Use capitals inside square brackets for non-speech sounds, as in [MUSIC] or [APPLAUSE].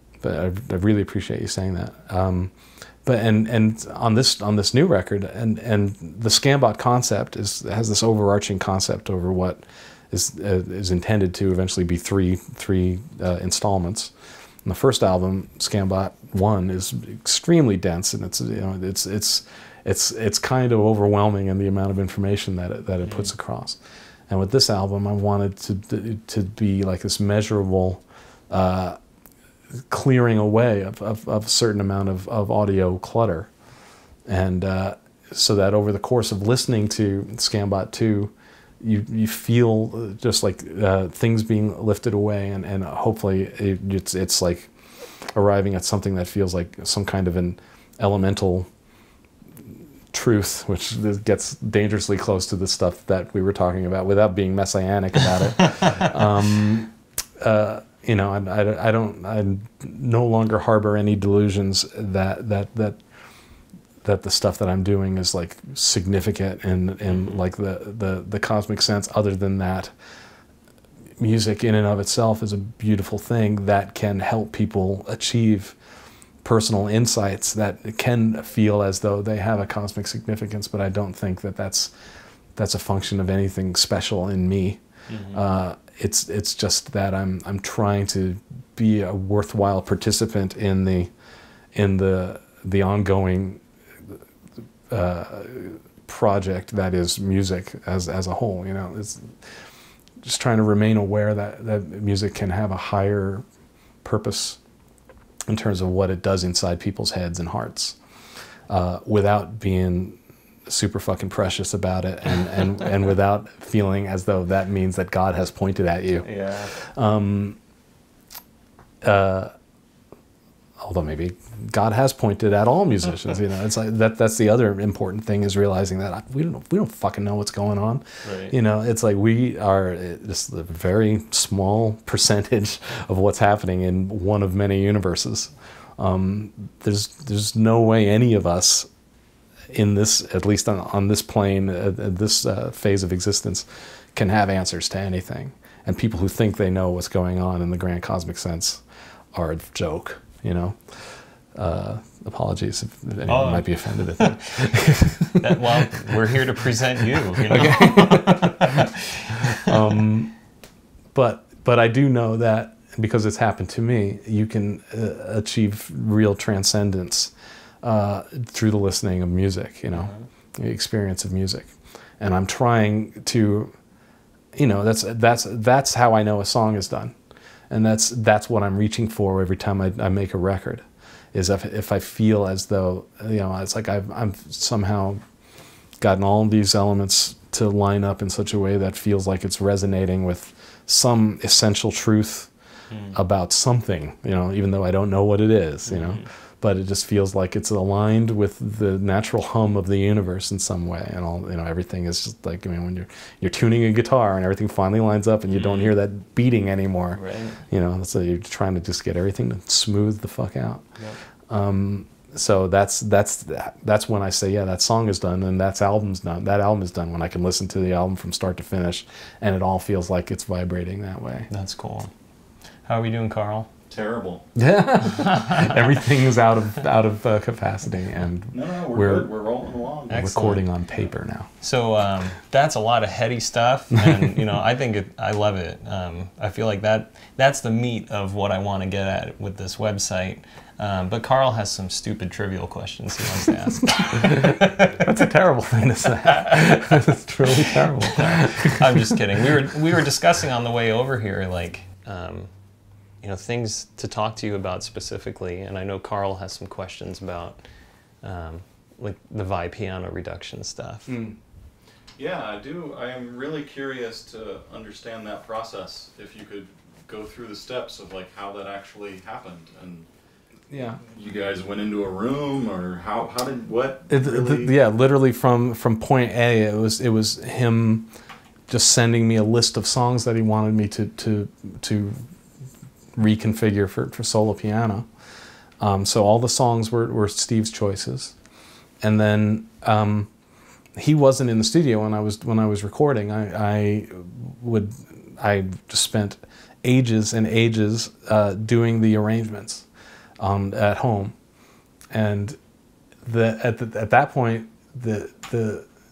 but I, I really appreciate you saying that. Um, but and and on this on this new record and and the Scambot concept is has this overarching concept over what is uh, is intended to eventually be three three uh, installments. And the first album, Scambot One, is extremely dense and it's you know it's it's it's it's kind of overwhelming in the amount of information that it, that it puts across. And with this album, I wanted to to be like this measurable. Uh, clearing away of, of, of a certain amount of, of audio clutter. And uh, so that over the course of listening to Scambot 2, you, you feel just like uh, things being lifted away, and, and hopefully it, it's, it's like arriving at something that feels like some kind of an elemental truth, which gets dangerously close to the stuff that we were talking about without being messianic about it. [LAUGHS] um, uh, you know, I, I, I don't, I no longer harbor any delusions that that that that the stuff that I'm doing is like significant in in like the the the cosmic sense. Other than that, music in and of itself is a beautiful thing that can help people achieve personal insights that can feel as though they have a cosmic significance. But I don't think that that's that's a function of anything special in me. Uh, it's it's just that I'm I'm trying to be a worthwhile participant in the in the the ongoing uh, project that is music as as a whole. You know, it's just trying to remain aware that that music can have a higher purpose in terms of what it does inside people's heads and hearts, uh, without being super fucking precious about it and, and, [LAUGHS] and without feeling as though that means that God has pointed at you. Yeah. Um, uh, although maybe God has pointed at all musicians, you know, it's like that. That's the other important thing is realizing that we don't we don't fucking know what's going on. Right. You know, it's like we are just a very small percentage of what's happening in one of many universes. Um, there's there's no way any of us in this, at least on, on this plane, uh, this uh, phase of existence, can have answers to anything. And people who think they know what's going on in the grand cosmic sense are a joke, you know. Uh, apologies if anyone Oh. might be offended at that. [LAUGHS] That- well, we're here to present you. you know? [LAUGHS] um, but but I do know that because it's happened to me, you can uh, achieve real transcendence uh, through the listening of music. You know, the experience of music, and I'm trying to, you know, that's that's that's how I know a song is done, and that's that's what I'm reaching for every time I, I make a record, is if if I feel as though you know it's like I've I'm somehow gotten all of these elements to line up in such a way that feels like it's resonating with some essential truth about something, you know, even though I don't know what it is, you know. But it just feels like it's aligned with the natural hum of the universe in some way, and all you know, everything is just like I mean, when you're you're tuning a guitar and everything finally lines up, and you don't hear that beating anymore, Right. you know. So you're trying to just get everything to smooth the fuck out Yep. um, so that's that's that's when I say yeah that song is done and that's album's done that album is done when I can listen to the album from start to finish and it all feels like it's vibrating that way That's cool. How are we doing, Carl? Terrible. [LAUGHS] yeah everything's out of out of uh, capacity and No, no, we're, We're- good. We're rolling along. Excellent. recording on paper now So um, that's a lot of heady stuff, [LAUGHS] and you know I think it, I love it. Um, I feel like that that's the meat of what I want to get at with this website. Um, but Carl has some stupid trivial questions he wants to ask. [LAUGHS] that's a terrible thing to say that's truly terrible I'm just kidding. We were we were discussing on the way over here, like um, you know things to talk to you about specifically, and I know Carl has some questions about um, like the Vai piano reduction stuff. Yeah, I do. I am really curious to understand that process. If you could go through the steps of like how that actually happened, and yeah you guys went into a room, or how how did what? It, really- the, yeah, literally from from point A, it was it was him just sending me a list of songs that he wanted me to to to reconfigure for, for solo piano. Um, so all the songs were, were Steve's choices, and then um, he wasn't in the studio when I was when I was recording. I, I would I spent ages and ages uh, doing the arrangements um, at home, and the at the, at that point the the